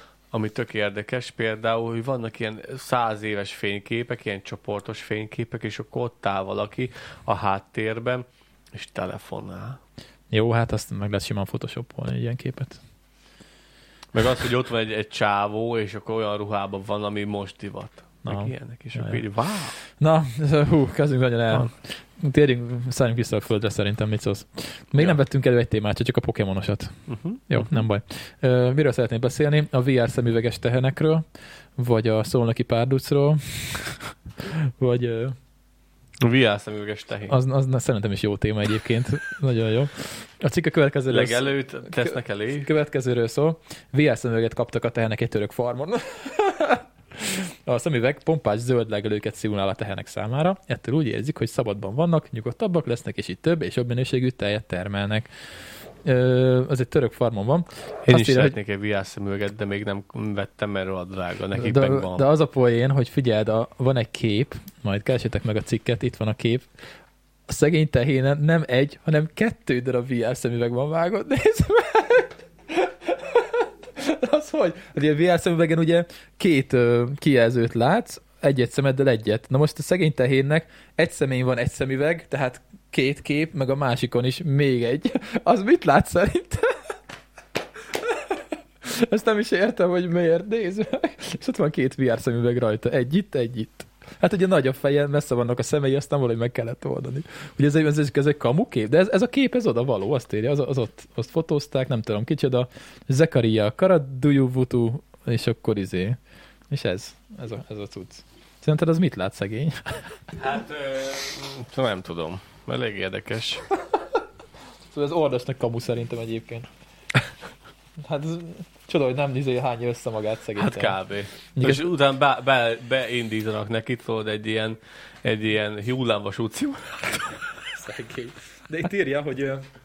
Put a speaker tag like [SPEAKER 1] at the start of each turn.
[SPEAKER 1] ami tök érdekes, például, hogy vannak ilyen száz éves fényképek, ilyen csoportos fényképek, és akkor ott áll valaki a háttérben, és telefonál.
[SPEAKER 2] Jó, hát azt meg lehet simán photoshopolni egy ilyen képet.
[SPEAKER 1] Meg az, hogy ott van egy, egy csávó, és akkor olyan ruhában van, ami most divat. Meg
[SPEAKER 2] Na.
[SPEAKER 1] ilyenek, és
[SPEAKER 2] Ja,
[SPEAKER 1] akkor
[SPEAKER 2] ja.
[SPEAKER 1] így, wow!
[SPEAKER 2] Na, hú, kezdünk nagyon el.
[SPEAKER 1] Van.
[SPEAKER 2] Térjünk, szálljunk vissza a földre szerintem, mit szólsz. Még
[SPEAKER 1] Ja.
[SPEAKER 2] nem vettünk elő egy témát, csak a pokémonosat.
[SPEAKER 1] Uh-huh.
[SPEAKER 2] Jó, nem baj. Ö, Miről szeretnék beszélni? A VR szemüveges tehenekről, vagy a szolnoki párducról, vagy ö,
[SPEAKER 1] VR szemüveges tehén. Az
[SPEAKER 2] az, az na, szerintem is jó téma egyébként. Nagyon jó. A cikk a következőről,
[SPEAKER 1] Legelőtt tesznek elé.
[SPEAKER 2] következőről szól. VR szemüveget kaptak a tehenek egy török farmon. A szemüveg pompás zöld legelőket szimulál a tehenek számára, ettől úgy érzik, hogy szabadban vannak, nyugodtabbak lesznek, és így több és jobb minőségű tejet termelnek. Ö, az egy török farmon van.
[SPEAKER 1] Én
[SPEAKER 2] Azt
[SPEAKER 1] is
[SPEAKER 2] írja, hogy-
[SPEAKER 1] szeretnék egy VR szemüveget, de még nem vettem, mert a drága. Nekik
[SPEAKER 2] de,
[SPEAKER 1] meg van.
[SPEAKER 2] de az a poén, hogy figyeld, a, van egy kép, majd keresétek meg a cikket, itt van a kép, a szegény tehénen nem egy, hanem kettő darab VR szemüveg van vágott, nézd Hát meg! De az hogy? Ugye a VR szemüvegen ugye két ö, kijelzőt látsz, egy-egy szemeddel egyet. Na most a szegény tehénnek egy szemén van egy szemüveg, tehát két kép, meg a másikon is még egy. Az mit lát szerintem? Ezt nem is értem, hogy miért. Nézd meg. És ott van két VR szemüveg rajta. Egy itt, egy itt. Hát ugye nagy a feje, messze vannak a szemei, aztán valahogy meg kellett oldani. Ugye ez egy, ez, egy- ez egy kamu kép, de ez, ez, a kép, ez oda való, azt írja, az, az ott, azt fotózták, nem tudom kicsoda, Zekaria Karadujuvutu, és akkor izé. És ez, ez a, ez a cucc. Szerinted az mit lát szegény?
[SPEAKER 1] Hát, ö, nem tudom. Elég érdekes.
[SPEAKER 2] Szóval ez ordasnak kamu szerintem egyébként. Hát ez, csoda, hogy nem izé hányja össze magát szegény.
[SPEAKER 1] Hát kb. És
[SPEAKER 2] Igaz-
[SPEAKER 1] utána be, be, beindítanak neki, tudod, egy ilyen, egy ilyen hullámvas úci.
[SPEAKER 2] szegény. De itt írja, hogy ö,